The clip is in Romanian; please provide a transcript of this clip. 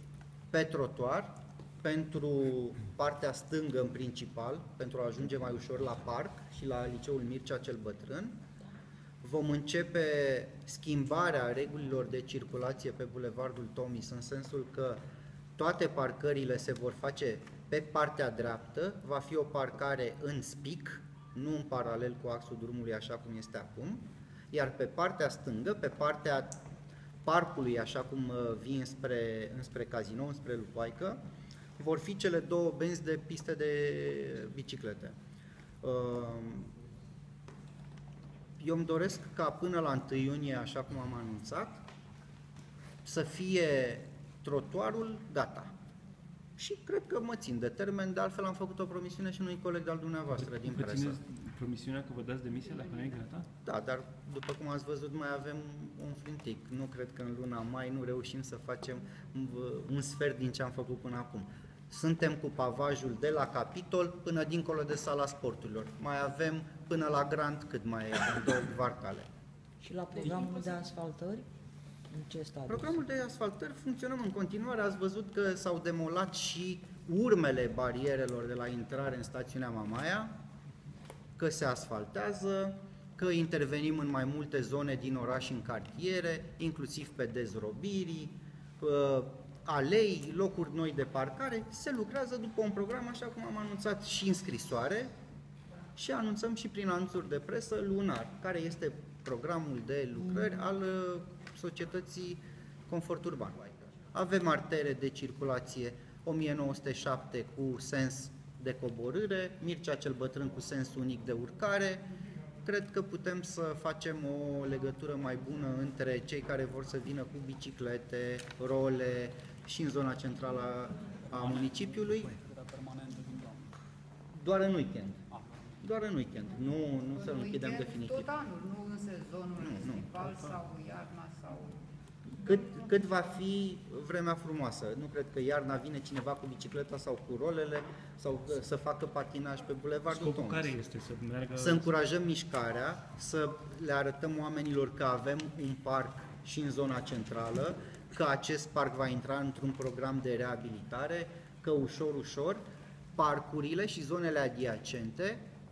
pe trotuar, pentru partea stângă în principal, pentru a ajunge mai ușor la parc și la liceul Mircea cel Bătrân. Vom începe schimbarea regulilor de circulație pe Bulevardul Tomis în sensul că toate parcările se vor face pe partea dreaptă, va fi o parcare în spic, nu în paralel cu axul drumului așa cum este acum, iar pe partea stângă, pe partea parcului, așa cum uh, vin înspre, înspre casino, înspre Lupaică, vor fi cele două benzi de piste de biciclete. Uh, eu îmi doresc ca până la 1 iunie, așa cum am anunțat, să fie trotuarul gata. Și cred că mă țin de termen, de altfel am făcut o promisiune și unui coleg al dumneavoastră din presă. promisiunea că vă dați demisia dacă nu e gata? Da, dar după cum ați văzut mai avem un flintic. Nu cred că în luna mai nu reușim să facem un sfert din ce am făcut până acum. Suntem cu pavajul de la capitol până dincolo de sala sporturilor. Mai avem până la Grand cât mai e, două kvartale. Și la programul de asfaltări? În ce stadiu? Programul de asfaltări funcționăm în continuare. Ați văzut că s-au demolat și urmele barierelor de la intrare în stațiunea Mamaia, că se asfaltează, că intervenim în mai multe zone din oraș în cartiere, inclusiv pe dezrobirii, alei, locuri noi de parcare, se lucrează după un program, așa cum am anunțat și în scrisoare și anunțăm și prin anunțuri de presă lunar, care este programul de lucrări al uh, societății Confort Urban. Avem artere de circulație 1907 cu sens de coborâre, Mircea cel Bătrân cu sens unic de urcare, cred că putem să facem o legătură mai bună între cei care vor să vină cu biciclete, role și în zona centrală a municipiului. Doar în weekend. Doar în weekend. Nu, nu să închidem definitiv. Tot anul, nu în sezonul nu, estival nu. sau iarna sau cât, cât va fi vremea frumoasă. Nu cred că iarna vine cineva cu bicicleta sau cu rolele sau să facă patinaj pe bulevardul Scopul care este? Să meargă... Să încurajăm mișcarea, să le arătăm oamenilor că avem un parc și în zona centrală, că acest parc va intra într-un program de reabilitare, că ușor, ușor, parcurile și zonele adiacente